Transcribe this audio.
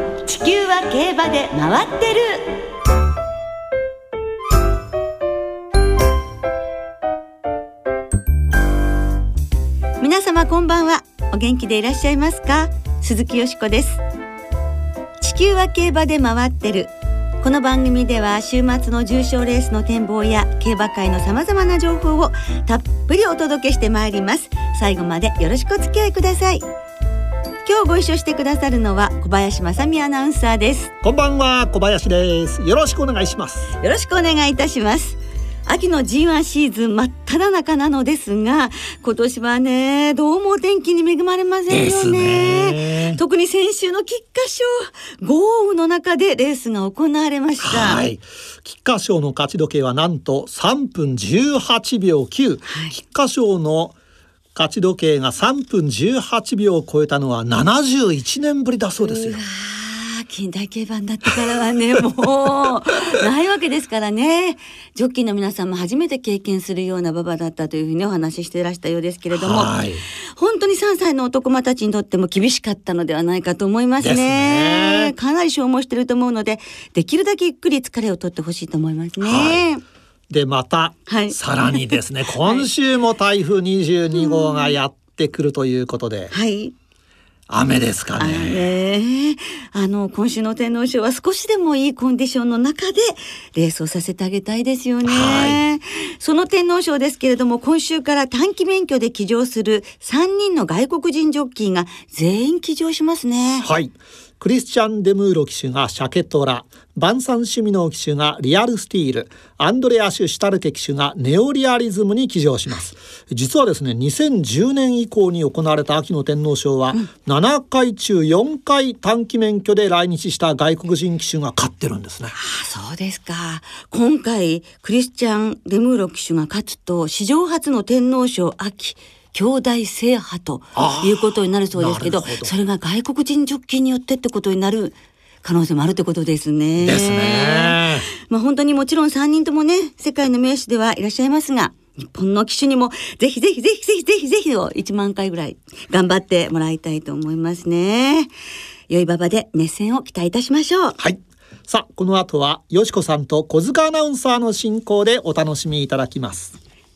地球は競馬で回ってる」皆様こんばんは。お元気でいらっしゃいますか？鈴木よしこです。地球は競馬で回ってる。この番組では週末の重賞レースの展望や競馬界のさまざまな情報をたっぷりお届けしてまいります。最後までよろしくお付き合いください。今日ご一緒してくださるのは小林正美アナウンサーです。こんばんは小林です。よろしくお願いします。よろしくお願いいたします。秋の G1 シーズン真っ只中なのですが今年はねどうもお天気に恵まれませんよね。特に先週の菊花賞豪雨の中でレースが行われました。はい。菊花賞の勝ち時計はなんと3分18秒9、はい、菊花賞の勝ち時計が3分18秒を超えたのは71年ぶりだそうですよ。近代競馬になってからはね もうないわけですからねジョッキーの皆さんも初めて経験するような馬場だったというふうにお話ししていらしたようですけれども、はい、本当に3歳の男間たちにとっても厳しかったのではないかと思いますね。ねかなり消耗してると思うのでできるだけゆっくり疲れを取ってほしいと思いますね。はいでまた、はい、さらにですね 今週も台風22号がやってくるということで、はい、雨ですかね。あの、今週の天皇賞は少しでもいいコンディションの中でレースをさせてあげたいですよね。はい、その天皇賞ですけれども、今週から短期免許で騎乗する3人の外国人ジョッキーが全員騎乗しますね。はい。クリスチャン・デムーロ騎手がシャケトラ、バンサン・シュミノー騎手がリアル・スティール、アンドレアシュ・シュタルテ騎手がネオリアリズムに騎乗します。実はですね、2010年以降に行われた秋の天皇賞は、7回中4回短期免許で来日した外国人騎手が勝ってるんですね。あそうですか。今回、クリスチャン・デムーロ騎手が勝つと、史上初の天皇賞秋、兄弟制覇ということになるそうですけどそれが外国人ジョッキーによってってことになる可能性もあるってことですね。ですね。まあ本当にもちろん3人ともね世界の名手ではいらっしゃいますが日本の機種にもぜひぜひぜひぜひぜひぜひを1万回ぐらい頑張ってもらいたいと思いますね。良い馬場で熱戦を期待いたしましょう。はい。さあ、この後は、よしこさんと小塚アナウンサーの進行でお楽しみいただきます。